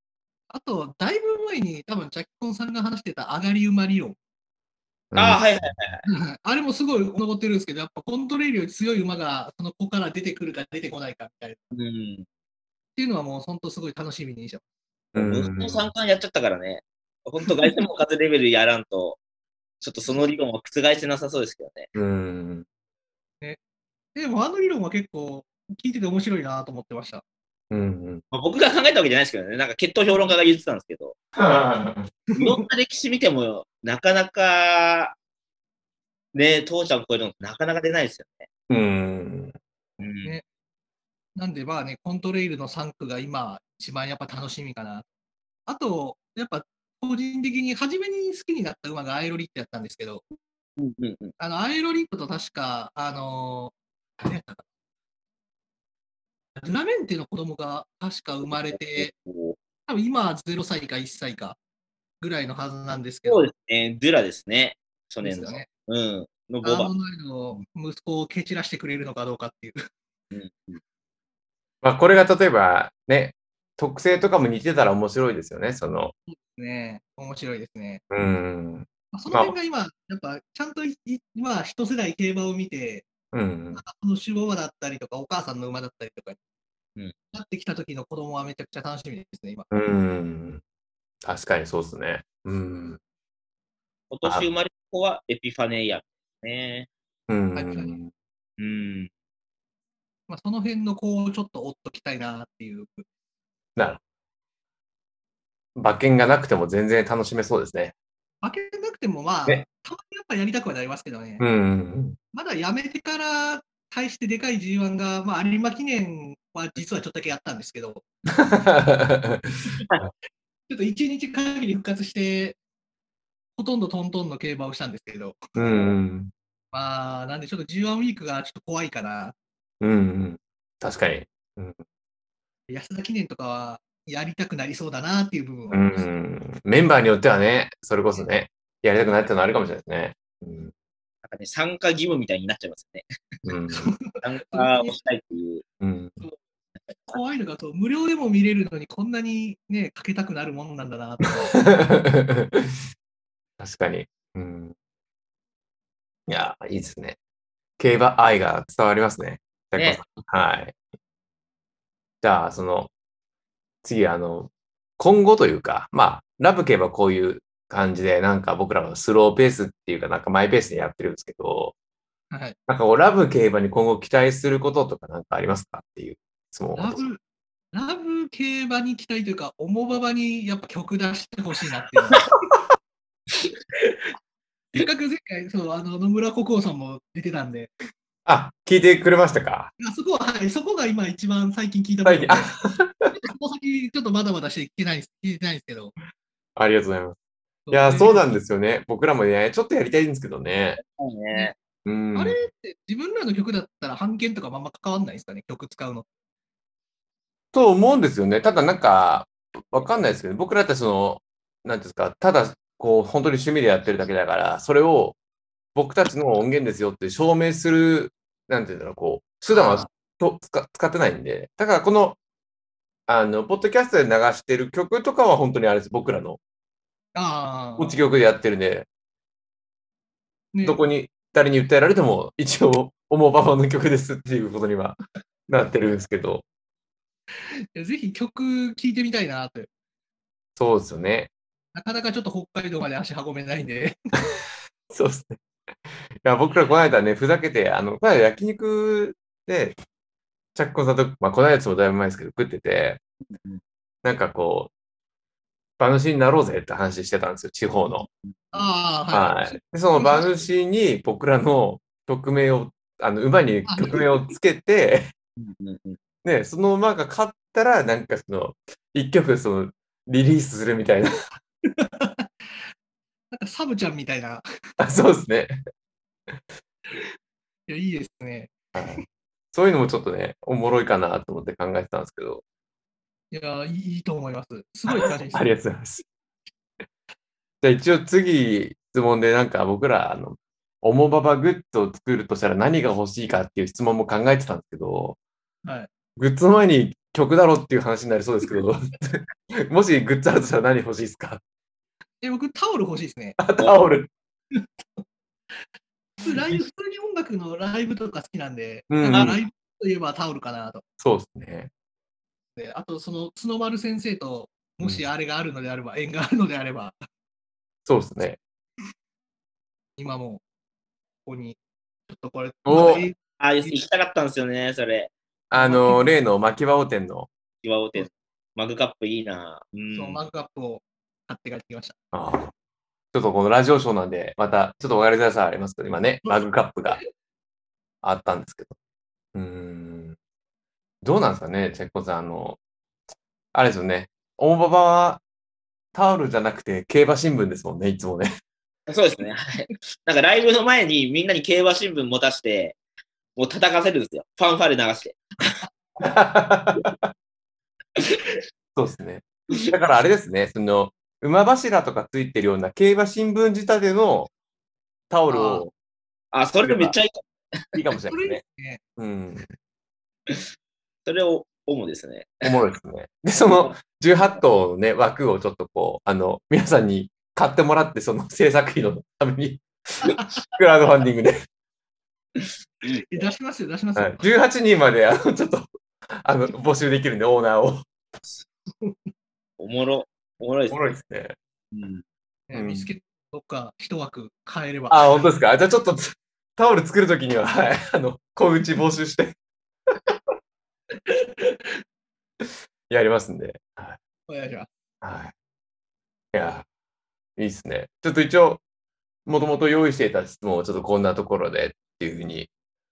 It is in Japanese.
あと、だいぶ前に多分、ジャッキコンさんが話してた上がり馬理論。あー、はいはい。 あれもすごい残ってるんですけど、やっぱコントレイルより強い馬が、その子から出てくるか出てこないかみたいな。っうん。ていうのはもう本当すごい楽しみにしてまうん僕も三冠やっちゃったからね、本当、凱旋門勝つレベルやらんと、ちょっとその理論は覆せなさそうですけどね。うん。す。でも、あの理論は結構聞いてて面白いなと思ってました。うんうん。まあ、僕が考えたわけじゃないですけどね、なんか血統評論家が言ってたんですけど、いろんな歴史見ても、なかなか、ね、父ちゃん超えるのなかなか出ないですよね。うん。うんねなんでまあね、コントレイルの3区が今、一番やっぱ楽しみかな。あと、やっぱ個人的に初めに好きになった馬がアイロリットやったんですけど、うんうんうんあのアイロリットと確か、あのー何やったかなルナメンテの子供が確か生まれて、多分今は0歳か1歳かぐらいのはずなんですけど、そうですね、ドゥラですね、去で年すの。よね。うん。のボあバの。前の息子を蹴散らしてくれるのかどうかっていう。まあ、これが例えばね、特性とかも似てたら面白いですよね、その。ね面白いですね。うん。まあその辺が今、やっぱちゃんとい今、一世代競馬を見て、うん。その種馬だったりとか、お母さんの馬だったりとか、うんなってきた時の子供はめちゃくちゃ楽しみですね、今。うん。確かにそうですね。うん。今年生まれた子はエピファネイアですね。うん。はいはいうん。まあ、その辺の子をちょっと追っときたいなっていう。馬券がなくても全然楽しめそうですね。負けなくても、まあ、たまにねやっぱやりたくはなりますけどね。うん。まだやめてから、対してでかい G1 が、まあ、有馬記念は実はちょっとだけやったんですけど、ちょっと一日限り復活して、ほとんどトントンの競馬をしたんですけど、うん。まあ、なんでちょっと G1 ウィークがちょっと怖いかな。うん。確かに。安田記念とかはやりたくなりそうだなっていう部分うはありますん。メンバーによってはね、それこそね、やりたくなったのあるかもしれないですね。うん。なんかね、参加義務みたいになっちゃいますよね。うん。参加をしたいっていう。うん、怖いのがそう、無料でも見れるのにこんなにね、かけたくなるもんなん だなと。確かに。うん。いやー、いいですね。競馬愛が伝わりますね。ねはい。じゃあ、その、次、あの、今後というか、まあ、ラブ競馬こういう感じで、なんか僕らはスローペースっていうか、なんかマイペースでやってるんですけど、はい、なんかこう、ラブ競馬に今後期待することとかなんかありますかっていう質問をラブ、ラブ競馬に期待というか、重馬場にやっぱ曲出してほしいなっていうのは。 せっかく前回、そう、あの野村国王さんも出てたんで、あ、聞いてくれましたかあそこは、はい、そこが今一番最近聞いたとこ最ろ近で、あこの先ちょっとまだまだして聞けないです、聞いてないんですけど、ありがとうございます。いや、そうなんですよね。僕らもね、ちょっとやりたいんですけどね。そうね。うん。あれって自分らの曲だったら版権とかもあんま関わんないですかね、曲使うの。と思うんですよね。ただなんか、わかんないですけど、僕らってその、なんていうんですか、ただ、こう、本当に趣味でやってるだけだから、それを僕たちの音源ですよって証明する、なんていうんだろう、こう、手段あーはと使使ってないんで、だからこの、あの、ポッドキャストで流してる曲とかは本当にあれです。僕らのああ持ち、曲でやってるんで、ねどこに、誰に訴えられても、 一応、思うばばの曲ですっていうことには なってるんですけど、ぜひ曲聴いてみたいなって。そうですよね。なかなかちょっと北海道まで足運べないんで。そうですね。いや、僕らこの間ね、ふざけて、あの、この間焼肉で、チャッコさんと、まあ、この間やつもだいぶ前ですけど、食ってて、なんかこう、馬主になろうぜって話してたんですよ、地方の。ああ、は。はいい。で、その馬主に僕らの曲名を、あの、馬に曲名をつけて、うんうんうんね、その馬が勝ったら、なんかその、一曲その、リリースするみたいな。 なんかサブちゃんみたいな。あそうですね。いや、いいですね。はいそういうのもちょっとね、おもろいかなと思って考えてたんですけど、いや、いいいいと思います。すごい感じですありがとうございます。じゃあ一応次質問でなんか僕らあの、おもばばグッズを作るとしたら何が欲しいかっていう質問も考えてたんですけど、はいグッズの前に曲だろっていう話になりそうですけ ど、もしグッズあるとしたら何欲しいですかえ僕、タオル欲しいですね。タオル。普通ライブ普通に音楽のライブとか好きなんで、うんうんなんかライブといえばタオルかなと。そうですね。であと、その角丸先生と、もしあれがあるのであれば、縁があるのであれば、そうですね。今もうここに、ちょっとこれ、おまああ、行きたかったんですよね、それ。あ の、例の巻き場王店の。岩尾店。マグカップいいな。うたそのん。マグカップを買って帰ってきました。あーちょっとこのラジオショーなんで、またちょっとお別れくださいありますけど、今ね、マグカップがあったんですけど。うーん。どうなんですかね、チェッコさん。あの、あれですよね。大馬場はタオルじゃなくて競馬新聞ですもんね、いつもね。 そうですね。はい。なんかライブの前にみんなに競馬新聞持たして、もう叩かせるんですよ。ファンファーレ流して。そうですね。だからあれですね、その、馬柱とかついてるような競馬新聞仕立てのタオルをあ、それめっちゃいい。いいかもしれないですね。 それいいですね。うん。それを、主ですね。おもろいですね。で、その18頭のね、枠をちょっとこう、あの、皆さんに買ってもらって、その 制作費のために、クラウドファンディングで、え出しますよ、出しますよ。はい、18人まで、あの、ちょっと、あの、募集できるんで、オーナーを。おもろ。おもろいでおすも。ろいですね。うんねうん見つけどっか一枠変えれば。あ、本当ですか。じゃあちょっと、タオル作るときには、はい、あの、小口募集して。やりますんで。はいお願いします。はい。いや、いいっすね。ちょっと一応、もともと用意していた質問をちょっとこんなところでっていうふうに